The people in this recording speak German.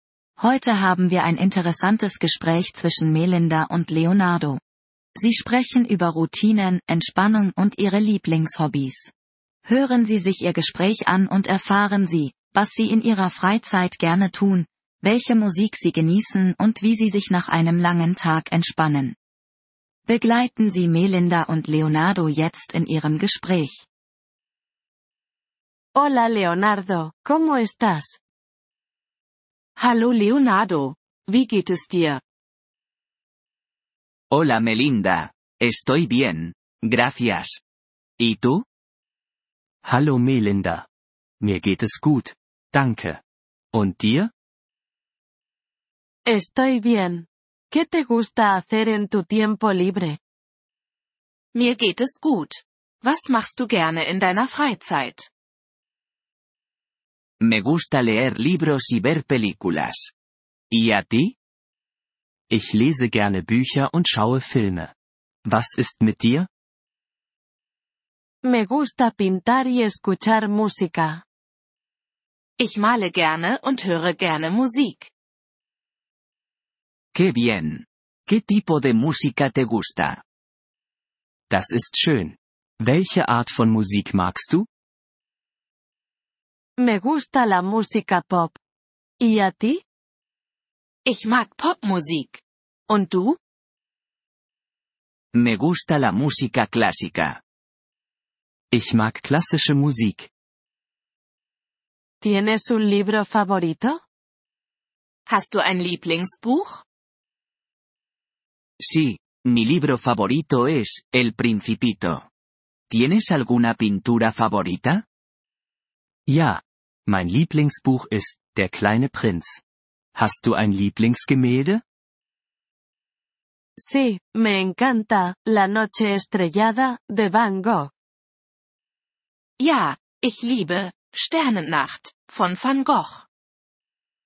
Heute haben wir ein interessantes Gespräch zwischen Melinda und Leonardo. Sie sprechen über Routinen, Entspannung und ihre Lieblingshobbys. Hören Sie sich Ihr Gespräch an und erfahren Sie, was Sie in Ihrer Freizeit gerne tun, welche Musik Sie genießen und wie Sie sich nach einem langen Tag entspannen. Begleiten Sie Melinda und Leonardo jetzt in ihrem Gespräch. Hola Leonardo, ¿cómo estás? Hallo Leonardo, wie geht es dir? Hola Melinda, estoy bien, gracias. ¿Y tú? Hallo Melinda. Mir geht es gut, danke. Und dir? Estoy bien. ¿Qué te gusta hacer en tu tiempo libre? Mir geht es gut. Was machst du gerne in deiner Freizeit? Me gusta leer libros y ver películas. ¿Y a ti? Ich lese gerne Bücher und schaue Filme. Was ist mit dir? Me gusta pintar y escuchar música. Ich male gerne und höre gerne Musik. Qué bien. ¿Qué tipo de música te gusta? Das ist schön. Welche Art von Musik magst du? Me gusta la música pop. ¿Y a ti? Ich mag Popmusik. Und du? Me gusta la música clásica. Ich mag klassische Musik. ¿Tienes un libro favorito? Hast du ein Lieblingsbuch? Sí, mi libro favorito es El Principito. ¿Tienes alguna pintura favorita? Ja. Mein Lieblingsbuch ist Der kleine Prinz. Hast du ein Lieblingsgemälde? Sí, me encanta, La noche estrellada, de Van Gogh. Ja, ich liebe Sternennacht von Van Gogh.